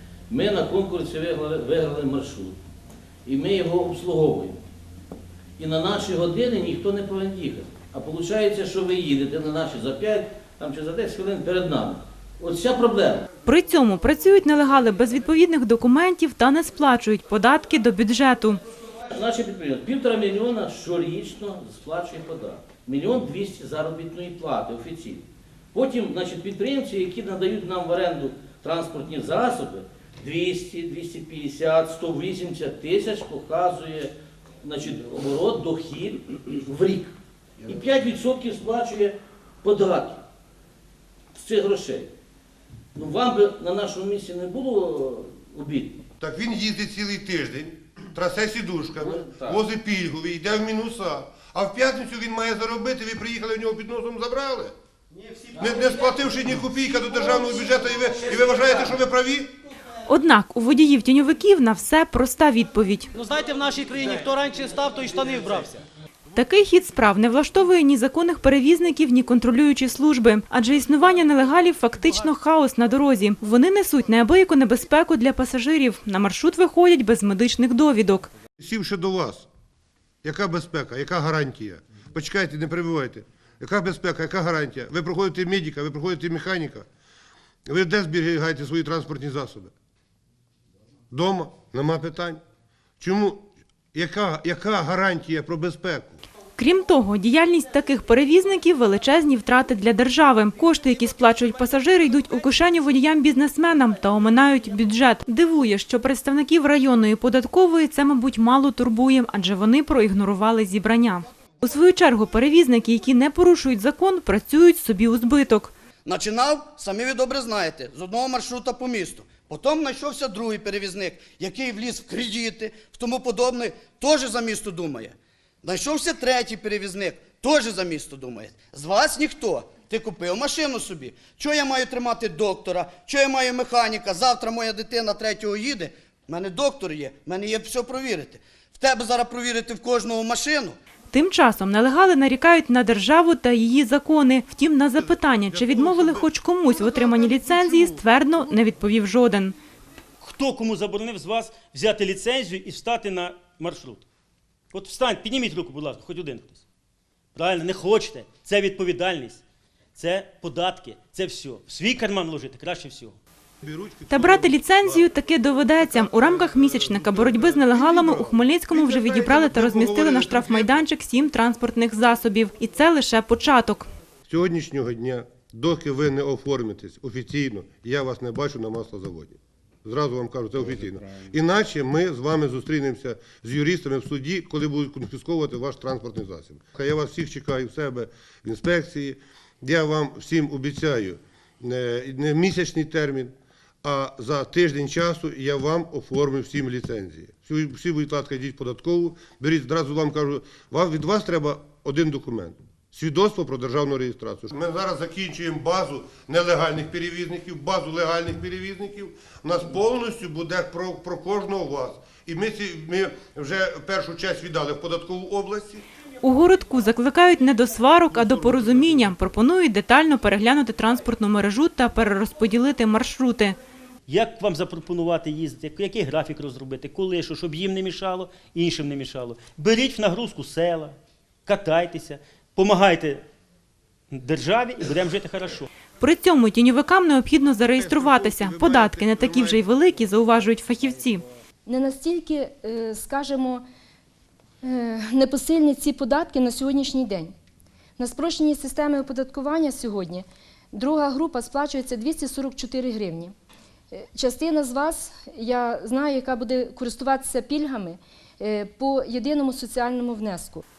Ми на конкурсі виграли, виграли маршрут, і ми його обслуговуємо. І на наші години ніхто не повинен їхати. А виходить, що ви їдете на наші за 5 там, чи за 10 хвилин перед нами. От вся проблема. При цьому працюють нелегали без відповідних документів та не сплачують податки до бюджету. Наші підприємства півтора мільйона щорічно сплачує податок. Мільйон двісті заробітної плати офіційно. Потім значить, підприємці, які надають нам в оренду транспортні засоби, 200, 250, 180 тисяч показує значить, оборот, дохід в рік. І 5% сплачує податки з цих грошей. Ну, вам би на нашому місці не було обідно. Так він їздить цілий тиждень, трасе сідушками, Ну, возить пільгові, йде в мінуса. А в п'ятницю він має заробити, ви приїхали в нього під носом забрали. Не, не сплативши ні копійка до державного бюджету, і ви, і ви вважаєте, що ви праві? Однак у водіїв-тіньовиків на все проста відповідь. Ну знаєте, в нашій країні хто раніше став, той штани вбрався. Такий хід справ не влаштовує ні законних перевізників, ні контролюючі служби, адже існування нелегалів фактично хаос на дорозі. Вони несуть неабияку небезпеку для пасажирів. На маршрут виходять без медичних довідок. Сівши до вас, яка безпека, яка гарантія? Почекайте, не перебивайте. Яка безпека, яка гарантія? Ви проходите медика, ви проходите механіка. Ви де зберігаєте свої транспортні засоби? Дома? Нема питань. Чому? Яка, яка гарантія про безпеку? Крім того, діяльність таких перевізників величезні втрати для держави. Кошти, які сплачують пасажири, йдуть у кишеню водіям-бізнесменам та оминають бюджет. Дивує, що представників районної податкової це, мабуть, мало турбує, адже вони проігнорували зібрання. У свою чергу, перевізники, які не порушують закон, працюють собі у збиток. Начинав, самі ви добре знаєте, з одного маршрута по місту. Потім знайшовся другий перевізник, який вліз в кредити, в тому подобне, теж за місто думає. Знайшовся третій перевізник, теж за місто думає. З вас ніхто. Ти купив машину собі. Чого я маю тримати доктора? Чого я маю механіка? Завтра моя дитина третього їде. У мене доктор є, в мене є все провірити. В тебе зараз провірити в кожного машину. Тим часом нелегали нарікають на державу та її закони. Втім, на запитання, чи відмовили хоч комусь в отриманні ліцензії, ствердно не відповів жоден. Хто кому заборонив з вас взяти ліцензію і встати на маршрут? От встань, підніміть руку, будь ласка, хоч один хтось. Правильно, не хочете. Це відповідальність, це податки, це все. В свій карман ложити краще всього. Та брати ліцензію таки доведеться. У рамках місячника боротьби з нелегалами у Хмельницькому вже відібрали та розмістили на штрафмайданчик сім транспортних засобів. І це лише початок. З Сьогоднішнього дня, доки ви не оформитесь офіційно, я вас не бачу на маслозаводі. Зразу вам кажу, це офіційно. Іначе ми з вами зустрінемося з юристами в суді, коли будуть конфісковувати ваш транспортний засіб. Я вас всіх чекаю в себе в інспекції. Я вам всім обіцяю не, не місячний термін, а за тиждень часу я вам оформлю всім ліцензії. Всі, будь ласка, йдіть податкову, беріть, зразу вам кажу, вам, від вас треба один документ. Свідоцтво про державну реєстрацію. Ми зараз закінчуємо базу нелегальних перевізників, базу легальних перевізників. У нас повністю буде про, про кожного вас. І ми, ці, ми вже першу часть віддали в податкову області. У городку закликають не до сварок, а до порозуміння. Пропонують детально переглянути транспортну мережу та перерозподілити маршрути. Як вам запропонувати їздити, який графік розробити, коли що, щоб їм не мішало, іншим не мішало. Беріть в нагрузку села, катайтеся, помагайте державі і будемо жити хорошо. При цьому тіньовикам необхідно зареєструватися. Податки не такі вже й великі, зауважують фахівці. не настільки, е, скажімо, е, непосильні ці податки на сьогоднішній день. На спрощеній системі оподаткування сьогодні друга група сплачується 244 гривні. Е, Частина з вас, я знаю, яка буде користуватися пільгами по єдиному соціальному внеску.